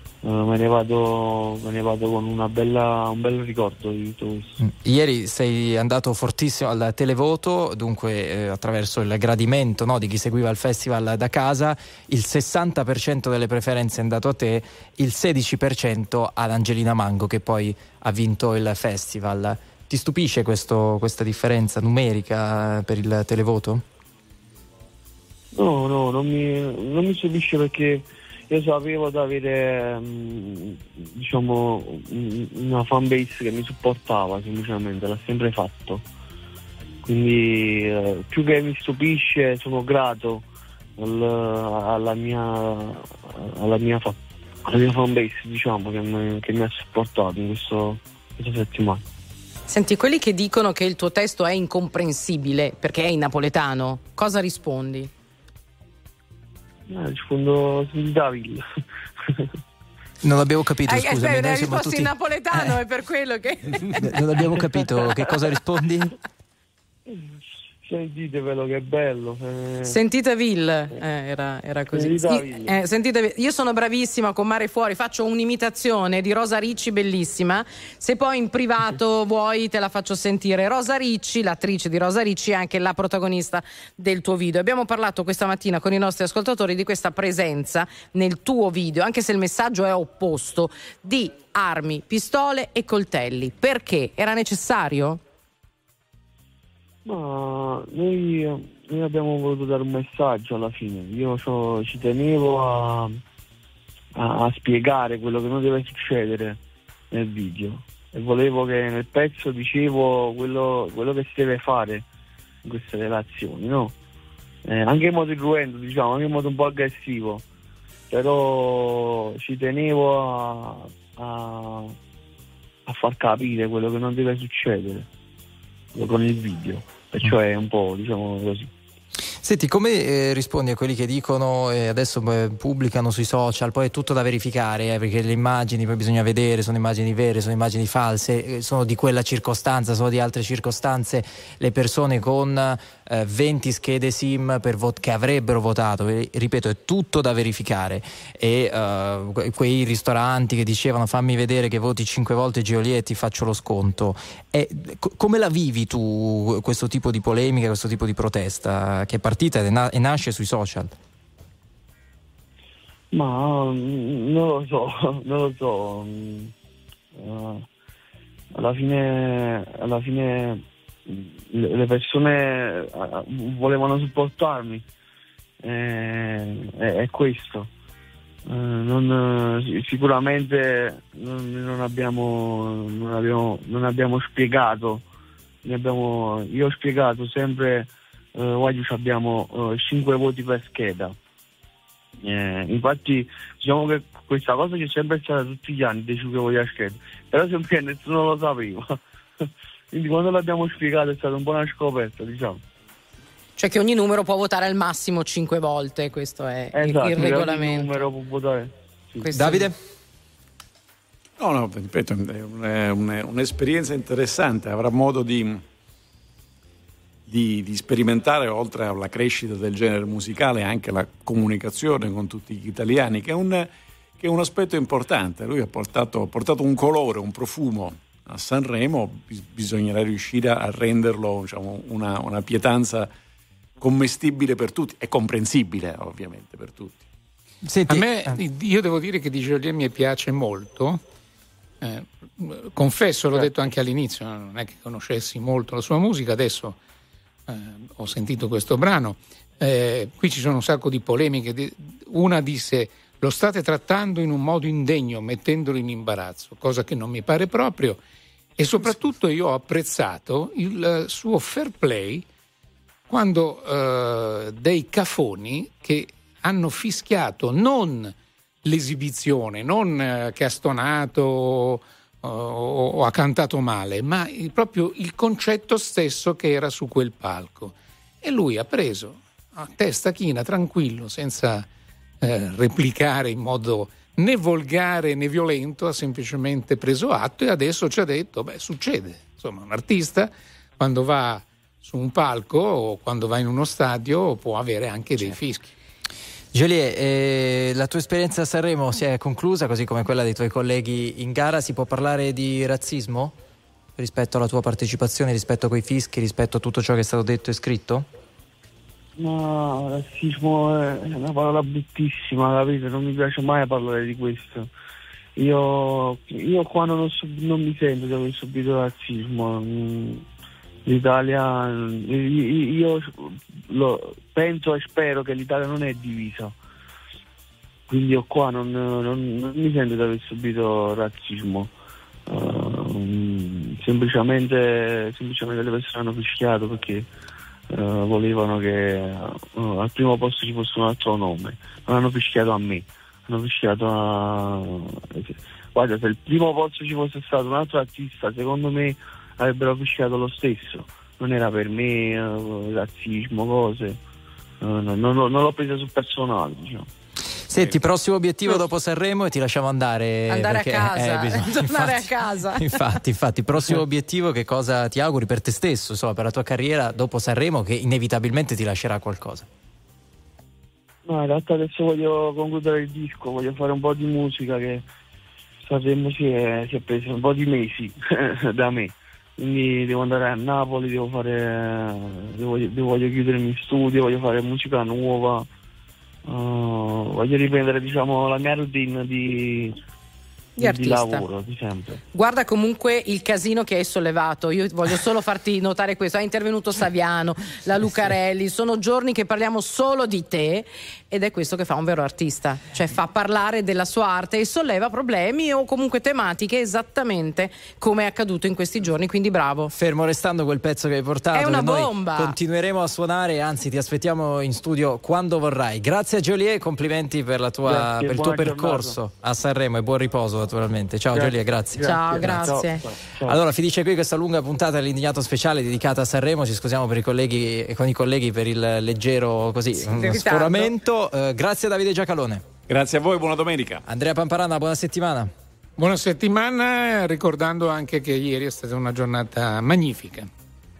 eh, me, ne vado, me ne vado con una bella, un bel ricordo di tutto questo. Ieri sei andato fortissimo al televoto, dunque eh, attraverso il gradimento no, di chi seguiva il festival da casa, il 60% delle preferenze è andato a te, il 16% ad Angelina Mango che poi ha vinto il festival. Ti stupisce questo- questa differenza numerica eh, per il televoto? No, no, non mi, non mi stupisce perché io sapevo di avere mm, diciamo un- una fanbase che mi supportava semplicemente, l'ha sempre fatto. Quindi eh, più che mi stupisce sono grato al- alla mia, alla mia, alla mia fanbase diciamo, che, mi, che mi ha supportato in questo, questa settimana. Senti, quelli che dicono che il tuo testo è incomprensibile perché è in napoletano, cosa rispondi? Eh, rispondo Villa. Non abbiamo capito, Eh, scusami. eh, noi siamo risposto tutti... in napoletano, è per quello che... Non abbiamo capito che cosa rispondi? Sentitevelo che è bello. eh. Sentiteville, eh, era, era così. Sentiteville. Eh, sentiteville. Io sono bravissima con Mare Fuori, faccio un'imitazione di Rosa Ricci bellissima. Se poi in privato vuoi te la faccio sentire. Rosa Ricci, l'attrice di Rosa Ricci, è anche la protagonista del tuo video. Abbiamo parlato questa mattina con i nostri ascoltatori di questa presenza nel tuo video, anche se il messaggio è opposto, di armi, pistole e coltelli. Perché? Era necessario? Ma noi, noi abbiamo voluto dare un messaggio alla fine. Io c'ho- ci tenevo a, a- a spiegare quello che non deve succedere nel video. E volevo che nel pezzo dicevo quello, quello che si deve fare in queste relazioni, no? Eh, anche in modo irruento, diciamo, anche in modo un po' aggressivo. Però ci tenevo a, a- a far capire quello che non deve succedere con il video. Perciò è un po', diciamo così. Senti, come eh, rispondi a quelli che dicono eh, adesso beh, pubblicano sui social, poi è tutto da verificare, eh, perché le immagini poi bisogna vedere, sono immagini vere, sono immagini false, eh, sono di quella circostanza, sono di altre circostanze, le persone con eh, 20 schede SIM vot- che avrebbero votato, eh, ripeto, è tutto da verificare. E eh, que- quei ristoranti che dicevano fammi vedere che voti 5 volte Geolier e ti faccio lo sconto, E co- come la vivi tu questo tipo di polemica, questo tipo di protesta che è partita e, na- e nasce sui social? Ma mm, non lo so, non lo so. mm, eh, alla fine, alla fine mm, le persone eh, volevano supportarmi. Eh, è, questo. Non, sicuramente non, abbiamo, non, abbiamo, non abbiamo spiegato. io ho spiegato sempre, eh, Wadius abbiamo 5 voti per scheda. Eh, infatti diciamo che questa cosa c'è sempre stata tutti gli anni dei 5 voti a scheda, però sempre nessuno lo sapeva. Quindi quando l'abbiamo spiegato è stata un po' una scoperta, diciamo. Cioè che ogni numero può votare al massimo 5 volte, questo è il- Esatto, il ogni regolamento. numero può votare. Questo- Davide? No, no, ripeto, è un- è un- è un'esperienza interessante, avrà modo di, di- di sperimentare, oltre alla crescita del genere musicale, anche la comunicazione con tutti gli italiani, che è un, che è un aspetto importante. Lui ha portato, ha portato un colore, un profumo a Sanremo, bis- bisognerà riuscire a renderlo diciamo, una, una pietanza commestibile per tutti e comprensibile ovviamente per tutti. a me, io devo dire che di Joliet mi piace molto. Eh, confesso, l'ho detto anche all'inizio, non è che conoscessi molto la sua musica, adesso eh, ho sentito questo brano. Eh, qui ci sono un sacco di polemiche. Una disse: Lo state trattando in un modo indegno, mettendolo in imbarazzo, cosa che non mi pare proprio. E soprattutto io ho apprezzato il suo fair play quando eh, dei cafoni che hanno fischiato non l'esibizione, non eh, che ha stonato o, o ha cantato male, ma il- proprio il concetto stesso che era su quel palco. E lui ha preso a testa china, tranquillo, senza eh, replicare in modo né volgare né violento, ha semplicemente preso atto e adesso ci ha detto, beh, succede. Insomma, un artista quando va su un palco o quando va in uno stadio può avere anche dei fischi. Joliet, eh, la tua esperienza a Sanremo si è conclusa, così come quella dei tuoi colleghi in gara. Si può parlare di razzismo rispetto alla tua partecipazione, rispetto a quei fischi, rispetto a tutto ciò che è stato detto e scritto? No, razzismo è una parola bruttissima, capito? Non mi piace mai parlare di questo. Io, io qua non, ho non mi sento di aver subito razzismo. L'Italia, io, io penso e spero che l'Italia non è divisa. Quindi io qua non, non- non mi sento di aver subito razzismo. Eh, mm, semplicemente, semplicemente le persone hanno fischiato perché eh, volevano che eh, al primo posto ci fosse un altro nome. Non hanno fischiato a me, hanno fischiato a... Guarda, se il primo posto ci fosse stato un altro artista, secondo me avrebbero fischiato lo stesso. Non era per me eh, razzismo, cose. Eh, no, no, no, non l'ho presa sul personale, diciamo. Senti, prossimo obiettivo dopo Sanremo e ti lasciamo andare. Andare perché, a casa, eh, bisogna- tornare infatti- a casa. Infatti, infatti, prossimo obiettivo che cosa ti auguri per te stesso, insomma, per la tua carriera dopo Sanremo che inevitabilmente ti lascerà qualcosa? No, in realtà adesso voglio concludere il disco, voglio fare un po' di musica che Sanremo si è, si è preso un po' di mesi da me. Quindi devo andare a Napoli, devo fare. Devo, devo- voglio chiudermi in studio, voglio fare musica nuova. uh, voglio riprendere diciamo la mia routine di, Di di lavoro di sempre. Guarda comunque il casino che hai sollevato. Io voglio solo farti notare questo. È intervenuto Saviano, la Lucarelli. Sono giorni che parliamo solo di te ed è questo che fa un vero artista. Cioè fa parlare della sua arte e solleva problemi o comunque tematiche esattamente come è accaduto in questi giorni. Quindi bravo. Fermo restando quel pezzo che hai portato, È una bomba. continueremo a suonare, anzi ti aspettiamo in studio quando vorrai. Grazie a Joliet, complimenti per, la tua- Grazie, per il tuo percorso a Sanremo e buon riposo naturalmente. Ciao Grazie. Joliet, grazie. Ciao, grazie. Allora finisce qui questa lunga puntata dell'indignato speciale dedicata a Sanremo. Ci scusiamo per i colleghi, con i colleghi per il leggero così, mm, Eh, grazie a Davide Giacalone. Grazie a voi, buona domenica. Andrea Pamparana, buona settimana. Buona settimana, ricordando anche che ieri è stata una giornata magnifica.